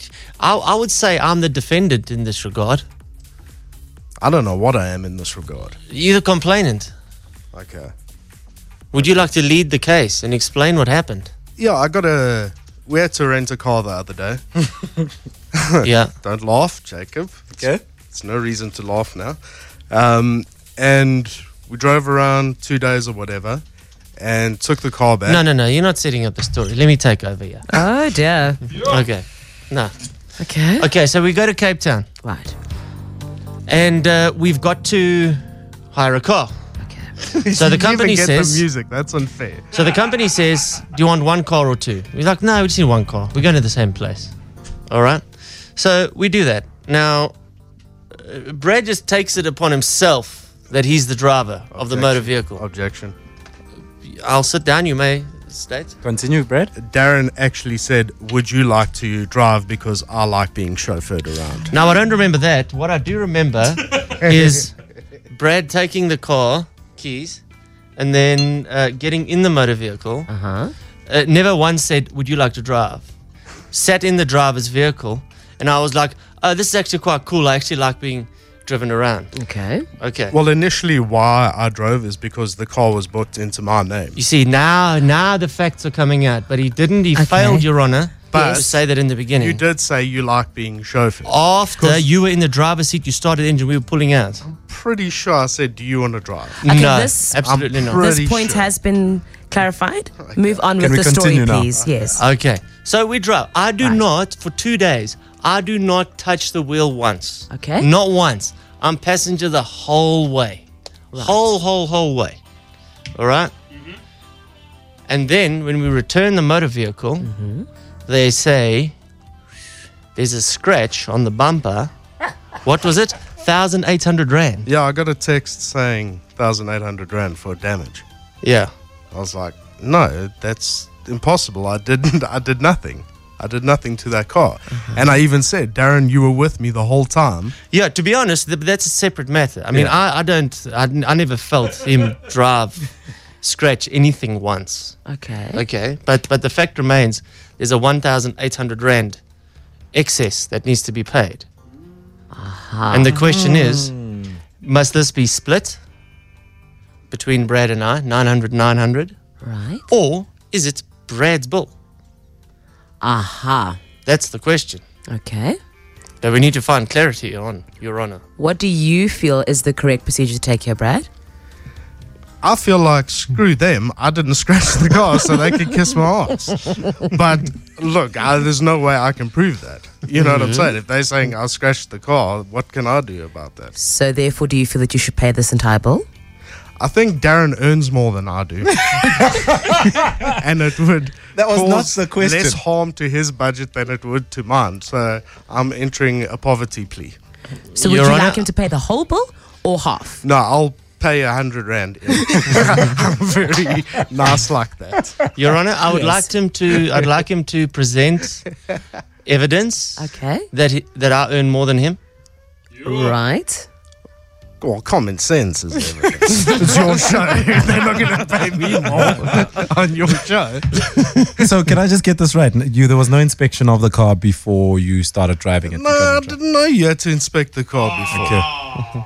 I, I would say I'm the defendant in this regard. I don't know what I am in this regard. You're the complainant. Okay. Would you like to lead the case and explain what happened? Yeah, I got a. We had to rent a car the other day. yeah. Don't laugh, Jacob. Okay. It's no reason to laugh now. Um, and we drove around two days or whatever and took the car back. No, no, no. You're not setting up the story. Let me take over here. Oh, dear. Okay. No. Okay. Okay, so we go to Cape Town. Right. and uh, we've got to hire a car. So the You company even get the says. music. That's unfair. So the company says, "Do you want one car or two? We're like, "No, we just need one car. We're going to the same place." All right. So we do that. Now, uh, Brad just takes it upon himself that he's the driver of the motor vehicle. Objection. I'll sit down. You may state. Continue, Brad. Darren actually said, "Would you like to drive because I like being chauffeured around?" Now I don't remember that. What I do remember is Brad taking the car keys and then uh, getting in the motor vehicle. Uh-huh. never once said, "Would you like to drive?" Sat in the driver's vehicle, and I was like, "Oh, this is actually quite cool. I actually like being driven around." Okay. Okay. Well, initially, why I drove is because the car was booked into my name. you see, now now the facts are coming out, but he didn't. He Okay. failed, Your Honor. But Just say that in the beginning. you did say you like being chauffeured. After you were in the driver's seat, you started the engine, we were pulling out. Pretty sure I said, Do you want to drive? Okay, no, this- absolutely not. This Pretty point sure. has been clarified. Oh Move on Can with we the story, continue now? please. Yes. Okay. So we drove. I do not, for two days, I do not touch the wheel once. Okay. Not once. I'm passenger the whole way. Whole, whole, whole way. All right? Mm-hmm. And then when we return the motor vehicle, Mm-hmm. they say there's a scratch on the bumper. what was it? 1,800 Rand. Yeah, I got a text saying 1,800 Rand for damage. Yeah. I was like, No, that's impossible. I didn't, I did nothing. I did nothing to that car. Mm-hmm. And I even said, Darren, you were with me the whole time. Yeah, to be honest, th- that's a separate matter. I mean, I, I don't, I, n- I never felt him drive, scratch anything once. Okay. Okay, but but the fact remains, there's a 1,800 rand excess that needs to be paid. And the question is, must this be split between Brad and I, 900, 900, Right. or is it Brad's bill? Aha. That's the question Okay. that we need to find clarity on, Your Honor. What do you feel is the correct procedure to take here, Brad? I feel like screw them. I didn't scratch the car, Oh, so they can kiss my ass. But look, I, there's no way I can prove that. You know what Mm-hmm. I'm saying? If they're saying I scratched the car, what can I do about that? So, therefore, do you feel that you should pay this entire bill? I think Darren earns more than I do, and it would That was not cause the question. Less harm to his budget than it would to mine. So I'm entering a poverty plea. So, Your would you Honor- like him to pay the whole bill or half? No, I'll pay a hundred rand. in. I'm very nice like that. Your Honor, I would like Yes. him to. I'd like him to present evidence Okay. that he, that I earn more than him. Right. Well, common sense is everything. it's your show. They're not going to pay me more on your show. so can I just get this right? You there was no inspection of the car before you started driving it. No, I didn't know you had to inspect the car before. Okay.